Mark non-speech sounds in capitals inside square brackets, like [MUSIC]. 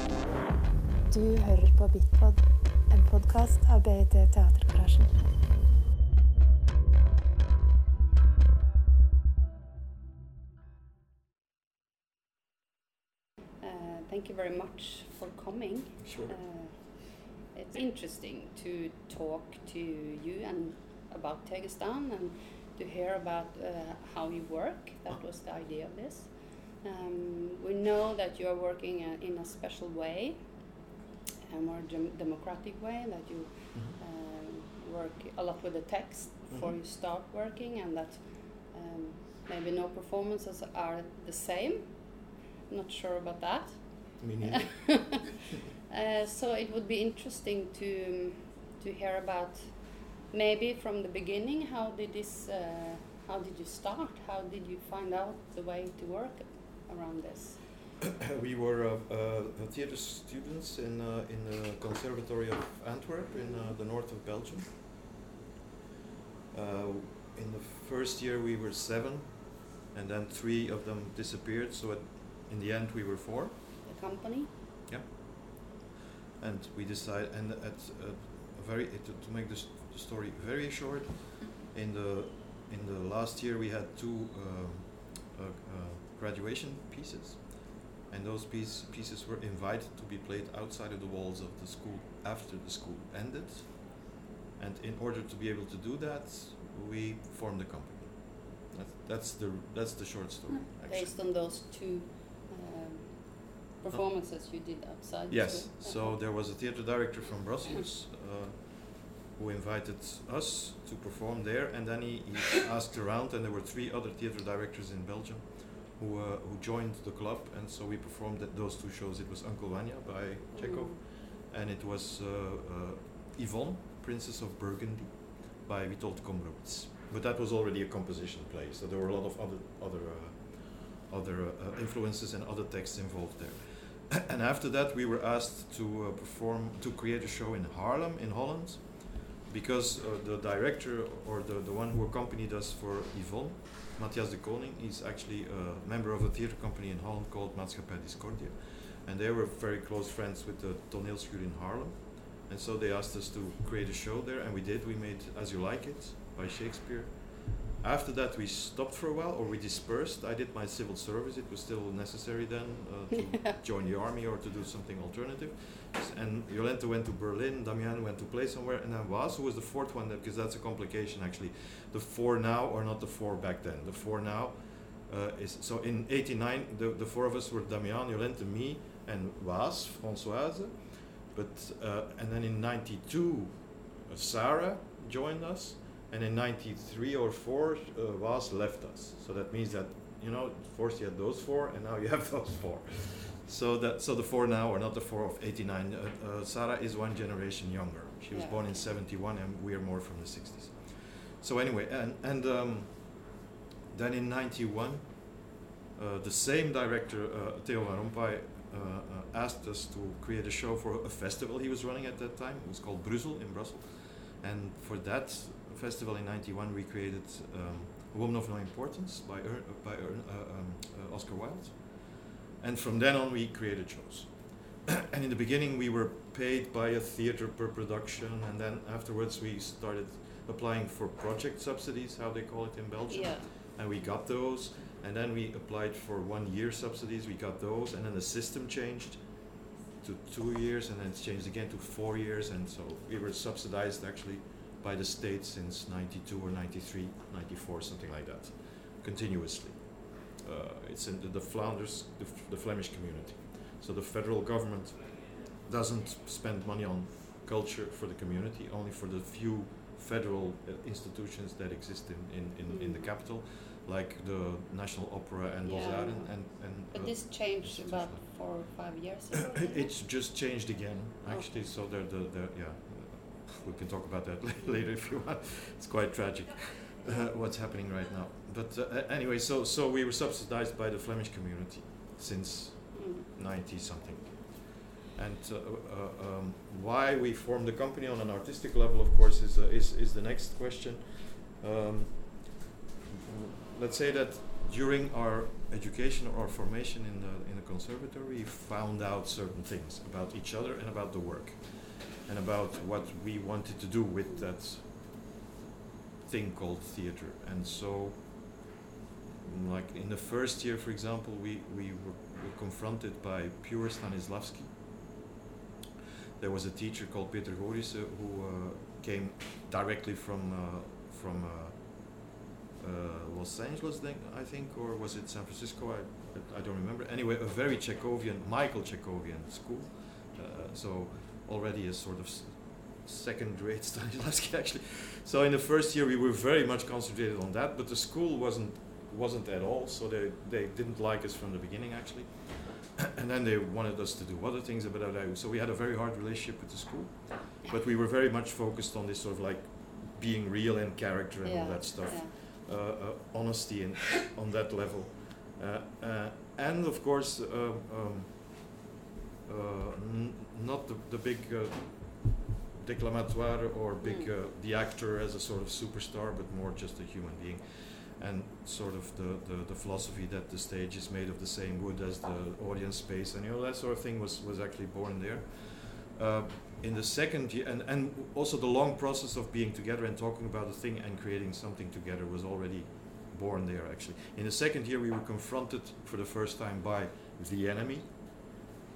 hører på Bitpod, en podkast av BIT Teatergarasjen. Uh, thank you very much for coming. Sure. Uh, it's interesting to talk to you and about tg STAN and to hear about uh, how you work. That was the idea of this. Um, we know that you are working uh, in a special way, a more dem- democratic way, that you um, work a lot with the text before Mhm. you start working, and that um, maybe no performances are the same. Not sure about that. Me neither. [LAUGHS] uh, so it would be interesting to to hear about maybe from the beginning how did this uh, how did you start how did you find out the way to work around this [COUGHS] we were uh, uh, theater students in, uh, in the Conservatory of Antwerp in uh, the north of Belgium. Uh, in the first year we were seven, and then three of them disappeared, so at, in the end we were four. the company Yeah. and we decided and at uh, a very to, to make this the story very short in the in the last year we had two um, uh, uh, graduation pieces. And those piece, pieces were invited to be played outside of the walls of the school after the school ended. And in order to be able to do that we formed a company. That's, that's the that's the short story actually. based on those two um, performances you did outside the Yes, school? so there was a theater director from Brussels uh, who invited us to perform there, and then he, he asked around, and there were three other theater directors in Belgium who, uh, who joined the club, and so we performed at those two shows. It was Uncle Vanya by Chekhov, Mm. and it was uh, uh, Yvonne, Princess of Burgundy, by Witold Gombrowicz. But that was already a composition play, so there were a lot of other other uh, other uh, influences and other texts involved there. [COUGHS] and after that, we were asked to uh, perform to create a show in Haarlem, in Holland, because uh, the director or the, the one who accompanied us for Yvonne, Matthias de Koning, is actually a member of a theater company in Holland called Maatschappij Discordia, and they were very close friends with the toneelschuur in Haarlem, and so they asked us to create a show there, and we did. We made As You Like It by Shakespeare. After that, we stopped for a while, or we dispersed. I did my civil service. It was still necessary then uh, to [LAUGHS] join the army or to do something alternative. And Jolente went to Berlin, Damiaan went to play somewhere, and then Was, who was the fourth one, that- because that's a complication actually. The four now are not the four back then. The four now uh, is so in '89, the, the four of us were Damiaan, Jolente, me, and Was, Françoise. But uh, and then in '92, uh, Sarah joined us, and in '93 or four, uh, Was left us. So that means that you know, first you had those four, and now you [LAUGHS] have those four. So that so the four now are not the four of '89. Uh, uh, Sarah is one generation younger. She was Yeah, born in '71, and we are more from the '60s. So anyway, and and um, then in '91, uh, the same director, uh, Theo Van Rompay, uh, uh, asked us to create a show for a festival he was running at that time. It was called Brussels in Brussels, and for that festival in '91, we created um, A Woman of No Importance by Ern, by Ern, uh, um, uh, Oscar Wilde, and from then on we created shows. [CLEARS THROAT] and in the beginning, we were paid by a theater per production, and then afterwards we started applying for project subsidies, how they call it in Belgium. Yeah. And we got those and then we applied for one year subsidies we got those and then the system changed to two years and then it's changed again to four years and so we were subsidized actually by the state since 92 or 93 94 something like that continuously uh, it's in the, the Flanders the, the Flemish community so the federal government doesn't spend money on culture for the community only for the few federal uh, institutions that exist in, in, in, in the Mm. capital like the National Opera and Yeah. Bozaren and, and but uh, this changed about four or five years ago [COUGHS] it's just changed again actually Okay. so the, the, the yeah we can talk about that [LAUGHS] later if you want it's quite tragic uh, what's happening right now but uh, anyway so so we were subsidized by the Flemish community since Mm. 90 something. And uh, uh, um, why we formed the company on an artistic level, of course, is, uh, is, is the next question. Um, let's say that during our education or our formation in the in the conservatory, we found out certain things about each other and about the work, and about what we wanted to do with that thing called theater. And so, like in the first year, for example, we we were, were confronted by pure Stanislavski. There was a teacher called Peter Goris who uh, came directly from uh, from. Uh, uh, Los Angeles, then, I think, or was it San Francisco? I, I don't remember. Anyway, a very Chekhovian, Michael Chekhovian school. Uh, so already a sort of second grade [LAUGHS] Stanislavski actually. So in the first year we were very much concentrated on that, but the school wasn't wasn't at all. So they, they didn't like us from the beginning actually. [CLEARS THROAT] and then they wanted us to do other things. about But so we had a very hard relationship with the school, but we were very much focused on this sort of like being real and character and all that stuff yeah. uh, uh, honesty and on that level. Uh, uh, and of course, um, um, uh, n- not the, the big uh, déclamatoire or big Mm. uh, the actor as a sort of superstar, but more just a human being. And sort of the, the, the philosophy that the stage is made of the same wood as the audience space, and you know that sort of thing was, was actually born there. Uh, in the second year, and, and also the long process of being together and talking about a thing and creating something together was already born there actually. In the second year, we were confronted for the first time by the enemy.